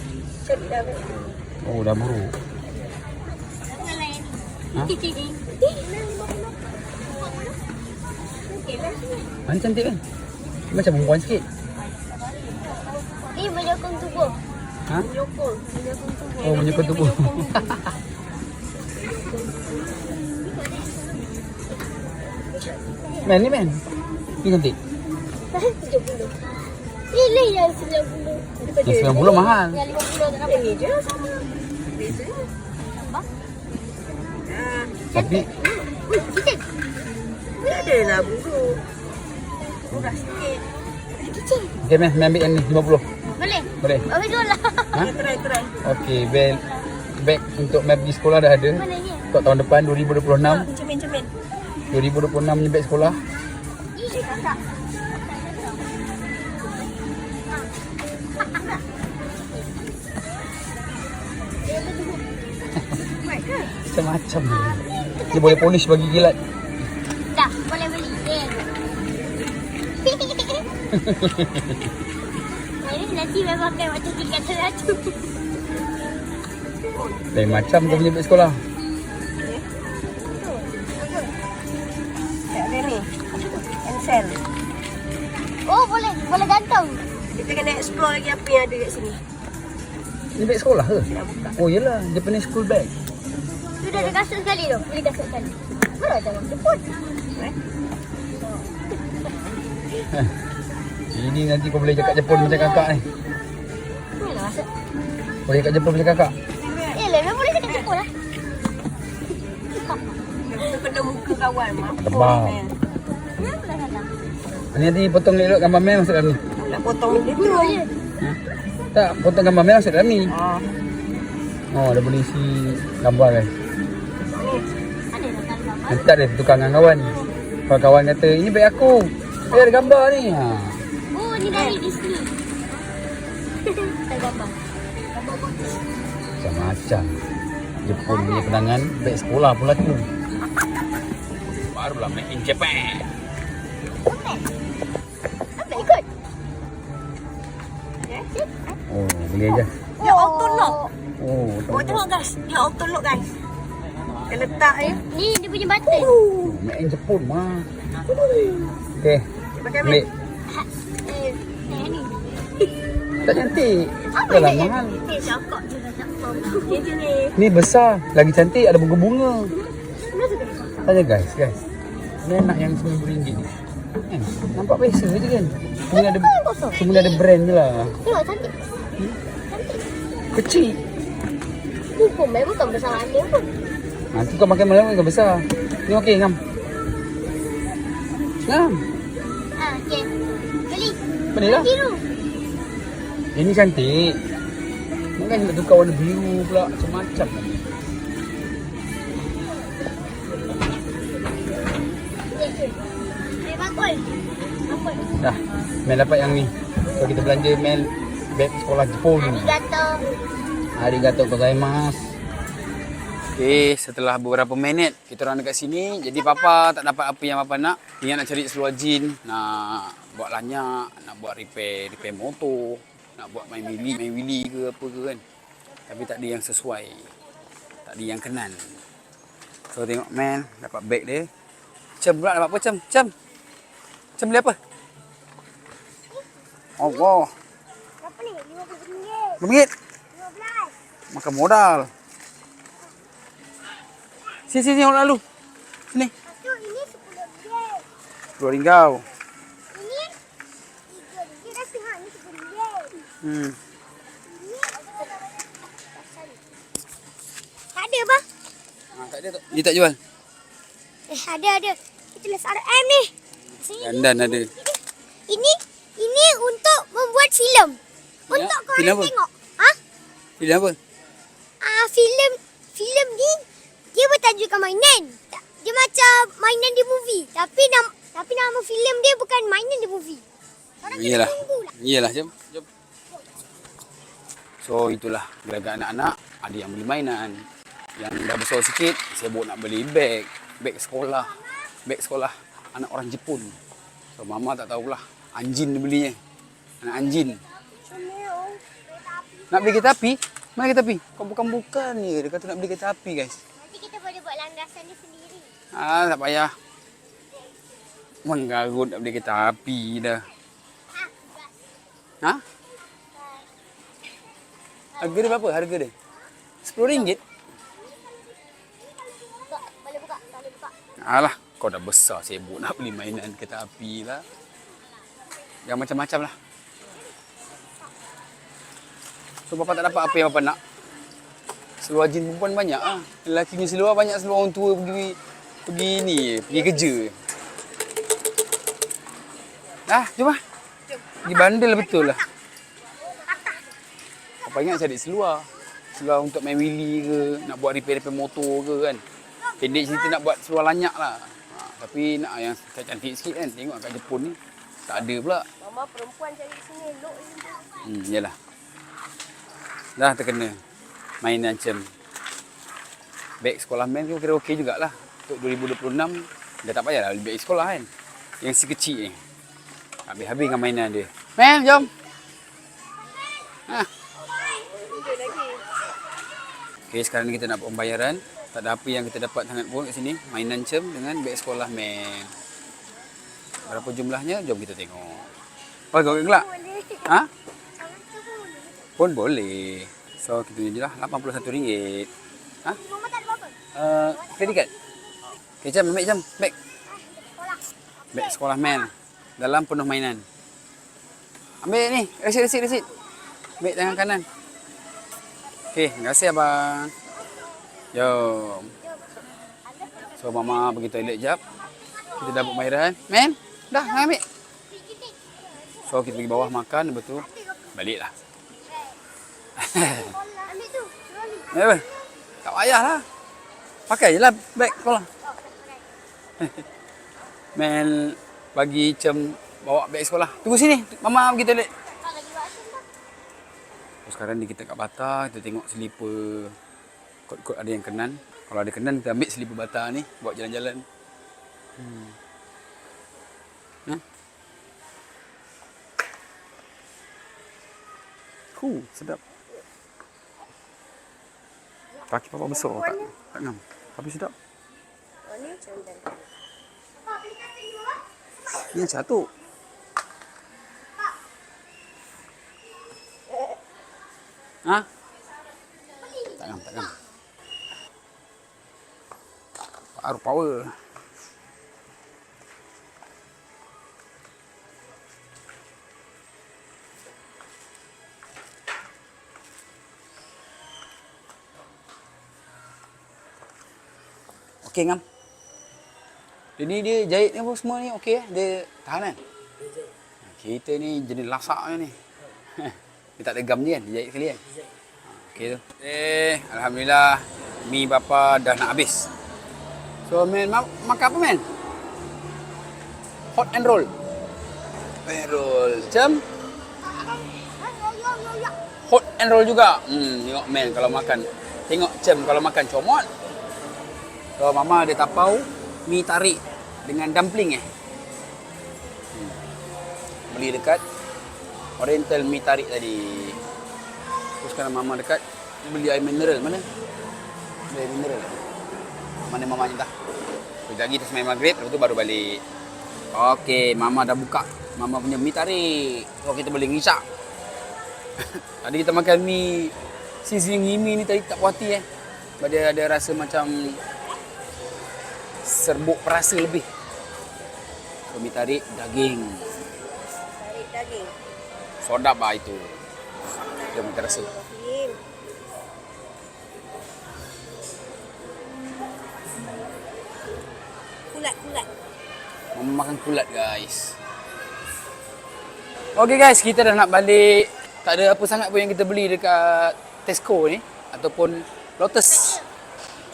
Cari dah. Oh, dah buruk. Jangan layan ni. Ha? Eh, lah. Mana cantik kan? Macam perempuan sikit. Ni menyokong tubuh. Ha? Menyokong. Menyokong tubuh. Oh, menyokong tubuh. men, ni men. Ni cantik. Tujuh puluh. Pilih yang sembilan puluh. Yang 90 mahal. Yang lima puluh tak dapat. Ini je sama. Beza. Ah, Tapi Ui, tak adalah buruk. Murah sikit. Okey men, men ambil yang ni 50. Boleh? Boleh. Habis jual lah. Ha? Try, try. Okey, beg beg untuk map di sekolah dah ada. Mana ni? Untuk tahun depan 2026. Ah, Cemen-cemen. 2026 punya beg sekolah. Macam-macam. Dia boleh polish bagi kilat. Dah, boleh beli. Nanti memang pakai waktu tiga satu. Lain macam kau punya beg sekolah. Ansel. Oh, boleh. Boleh gantung. Kita kena explore lagi apa yang ada kat sini. Ni beg sekolah ke? Buka. Oh yelah, Japanese school bag. Tu dah ada kasut sekali tu. Beli kasut sekali. Mana ada orang jemput? Eh. Ini nanti kau boleh cakap Jepun macam kakak ni. Boleh cakap Jepun macam kakak. Eh, lah, memang boleh cakap jemput lah. Kita kena muka kawan. Mampu. Tebal. Kan. Kenapa lah nanti potong elok gambar Mel masuk dalam ni. Nak potong dia tu. Dulu je. Ha? Tak, potong gambar Mel masuk dalam ni. Ah. Oh, ada boleh isi gambar guys. Ada datang gambar. Nanti ada tukar dengan kawan. Kalau kawan kata, ini beg aku. Eh, ada gambar ni. Ha. Oh, ni dari Disney. Tak gambar. Gambar bagus. Macam-macam. Jepun punya kenangan beg sekolah pula tu. Barulah make in Japan. Ikut. Oh, boleh aja. Dia auto lock. Oh, Oh, tengok guys. Dia auto lock guys. Dia letak ya. Ni dia punya button. Oh, make in Jepun mah. Okey. Pakai Ambil. Ha, eh, eh, ni. Tak cantik. Apa mahal. Eh, cakap je dah tak faham. Dia je ni. Ni besar. Lagi cantik ada bunga-bunga. Tanya guys, guys. Ini nak yang RM90 ni. Kan? Nampak biasa je kan? Semua ada semua ada brand je lah. Tengok cantik. Kecil. Hukum eh bukan besar anda pun. Nanti kau makan malam kan besar. Ni okey ngam. Ngam. Ah, okey. Beli. Beli lah. Biru. Ini cantik. Mungkin nak tukar warna biru pula macam-macam. Dah, Mel dapat yang ni. So kita belanja Mel beg sekolah Jepun. Arigato. Arigato gozaimasu. Okay, setelah beberapa minit kita orang dekat sini. Jadi papa tak dapat apa yang papa nak. Dia nak cari seluar jin, nak buat lanyak, nak buat repair, repair motor, nak buat main wheelie, main wheelie ke apa ke kan. Tapi tak ada yang sesuai. Tak ada yang kenan. So tengok man, dapat beg dia. Cem pula dapat apa Cem? Cem. Cem beli apa? Wow. Berapa ni? RM50. RM5. 15. Makan modal. Sini, sini, orang lalu. Sini. Satu ini RM10. Dua ringgau. Ini RM3 dah setengah ni RM10. Hmm. Ini Tak ada apa? Ha, tak ada tak? Dia tak jual. Eh ada ada. Kita les RM ni. Sini. Dandan ada. Ini ini untuk membuat filem. Untuk Ya, korang filem apa? tengok. Ha? Dia apa? Ah filem filem ni dia bertajukan mainan. Dia macam mainan di movie. Tapi nama tapi nama filem dia bukan mainan di movie. Korang tunggu lah. Iyalah, jom. Jom. So, itulah. Gerakan anak-anak, ada yang beli mainan. Yang dah besar sikit, sibuk nak beli beg. Beg sekolah. Beg sekolah anak orang Jepun. So, mama tak tahulah. Anjin dia belinya. Anak anjin. Nak beli kereta api? Mana kereta api? Kau bukan-bukan je. Dia kata nak beli kereta api, guys. Nanti kita boleh buat landasan dia sendiri. Ah, tak payah. Menggarut nak beli kereta api dah. Ha. Ha? Harga dia berapa? Harga dia? RM10? Buka, boleh buka, boleh buka. Alah, kau dah besar sibuk nak beli mainan kereta api lah. Yang macam-macam lah. So, bapak tak dapat apa yang bapak nak. Seluar jin perempuan banyak ah. Lelaki ni seluar banyak seluar orang tua pergi pergi ni, pergi kerja. Dah, jom lah. Pergi bandel betul lah. Apa ingat cari seluar. Seluar untuk main wheelie ke, nak buat repair-repair motor ke kan. Pendek cerita nak buat seluar lanyak lah. Ha, tapi nak yang cantik sikit kan. Tengok kat Jepun ni. Tak ada pula. Mama perempuan cari sini elok je. Hmm, yalah. Dah terkena. Mainan macam beg sekolah man tu kira okey jugalah. Untuk 2026 dah tak payahlah beli beg sekolah kan. Yang si kecil ni. Habis-habis dengan mainan dia. Man, jom. Ha. Lagi. Okay, sekarang ni kita nak buat pembayaran. Tak ada apa yang kita dapat sangat pun kat sini. Mainan cem dengan beg sekolah man. Berapa jumlahnya? Jom kita tengok. Oh, kau gelak? Boleh. Ha? Pun. Boleh. So, kita ni je lah. RM81. Ha? Mama tak ada apa-apa. Uh, credit card. Okay. Ambil jam. Beg. Sekolah. Beg sekolah man. Dalam penuh mainan. Ambil ni. Resit, resit, resit. Ambil tangan kanan. Okay, terima kasih abang. Jom. So, mama pergi toilet jap. Kita dah buat bayaran. Man, dah, nak ambil. So, kita pergi bawah makan. Lepas tu, baliklah. Ambil tu. Apa? Tak payahlah. Pakai je lah beg sekolah. Mel bagi cem bawa beg sekolah. Tunggu sini. Mama pergi toilet. So, sekarang ni kita kat Bata. Kita tengok selipar. Kot-kot ada yang kenan. Kalau ada kenan, kita ambil selipar Bata ni. Buat jalan-jalan. Hmm. Huh, sedap. Kaki papa besar tak, tak ngam. Tapi sedap. Ni macam dah. Yang satu. Ha? Tak ngam, tak ngam. Power, power. Okey ngam. Dia ni dia jahit ni apa semua ni okey eh? Dia tahan kan? Kita ni jenis lasak ni. dia tak ada gam ni kan? Dia jahit sekali kan? Okey tu. Eh, Alhamdulillah. Mi bapa dah nak habis. So, men, ma- makan apa, men? Hot and roll. Hot and roll. Macam? Hot and roll juga. Hmm, tengok men kalau makan. Tengok cem kalau makan comot. So, mama ada tapau mi tarik dengan dumpling eh. Hmm. Beli dekat Oriental mi tarik tadi. Terus sekarang mama dekat beli air mineral mana? Beli air mineral. Mana mama minta? Sekejap lagi kita semain maghrib, lepas tu baru balik. Okey, mama dah buka. Mama punya mi tarik. So kita boleh ngisak. tadi kita makan mi seasoning mi ni tadi tak puas hati eh. Dia ada rasa macam serbuk perasa lebih. So mi tarik daging. Tarik daging. Sodap lah itu. Dia minta rasa. Kulat-kulat. Mama makan kulat guys. Okay guys, kita dah nak balik. Tak ada apa sangat pun yang kita beli dekat Tesco ni ataupun Lotus.